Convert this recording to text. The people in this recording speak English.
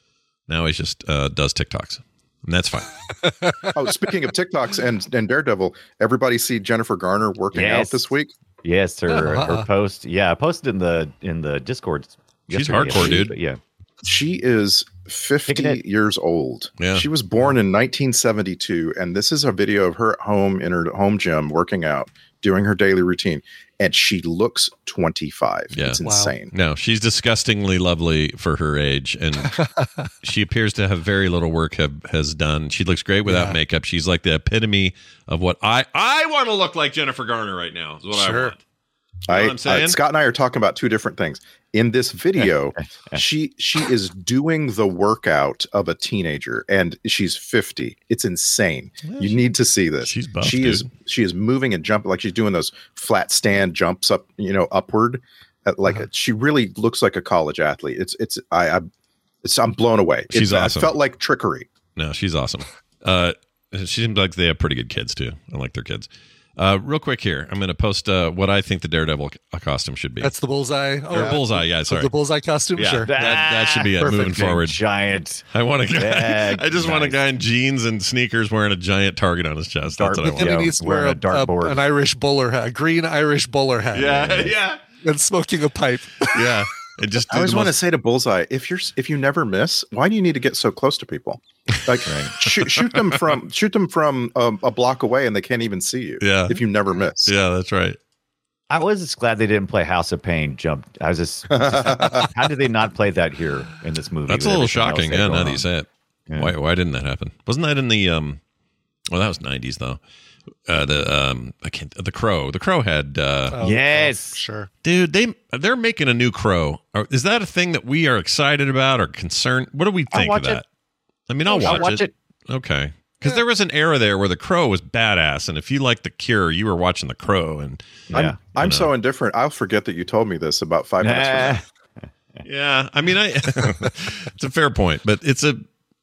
Now he's just uh, does TikToks, and that's fine. Oh, speaking of TikToks and, and Daredevil, everybody see Jennifer Garner working Yes. out this week? Yes, her Uh-uh. her post. Yeah, I posted in the in the Discord. She's yesterday, I hardcore, believe, dude. but Yeah. She is Kicking 50 it. years old. Yeah. She was born in 1972, and this is a video of her at home in her home gym working out, doing her daily routine, and she looks 25. Yeah. It's Wow. insane. No, she's disgustingly lovely for her age, and she appears to have very little work have, has done. She looks great without Yeah. makeup. She's like the epitome of what I I want to look like Jennifer Garner right now. Is what I Sure. want. know what I'm saying? Scott and I are talking about two different things. In this video, she she is doing the workout of a teenager, and she's 50. It's insane. you need to see this. she's buff, she is dude. she is moving and jumping like she's doing those flat stand jumps up, you know, upward. Uh, Like Uh-huh. she really looks like a college athlete. It's it's I, I it's I'm blown away. She's It's- I awesome. felt like trickery. No, she's awesome. Uh, she seems like they have pretty good kids too. I like their kids. Uh, real quick here, I'm going to post uh, what I think the Daredevil c- uh, costume should be. That's the bullseye. Oh, Or yeah. bullseye. Yeah, sorry. The bullseye costume. Yeah. Sure. That- that should be it, moving Ah, perfect, big forward. Giant. I want a guy. Yeah, I just want a nice. guy in jeans and sneakers wearing a giant target on his chest. That's what I Dark- want. And Yeah, he needs to wearing wear a dartboard. an Irish bowler hat, a green Irish bowler hat. Yeah, yeah, And smoking a pipe. yeah. It just I always do the want to most- say to Bullseye, if you're s- if you never miss, why do you need to get so close to people? Like shoot, shoot them from shoot them from um, a block away, and they can't even see you. Yeah. if you never miss. Yeah, that's right. I was just glad they didn't play House of Pain. Jump. I was just. how did they not play that here in this movie? That's a with little shocking. everything else they had Yeah, now going that you on? say it. Yeah. Why? Why didn't that happen? Wasn't that in the um? Well, that was '90s though. Uh, the um, I can't. The Crow. The Crow had. Uh, Oh, Yes. oh, sure. dude, they they're making a new Crow. Are- Is that a thing that we are excited about or concerned? What do we I'll think watch of that? it. I mean, I'll watch, I'll watch it. Okay. Because there was an era there where The Crow was badass, and if you liked The Cure, you were watching The Crow, and I'm, Yeah. I'm so indifferent. I'll forget that you told me this about five minutes. From now. Nah. Yeah, I mean, I it's a fair point, but it's a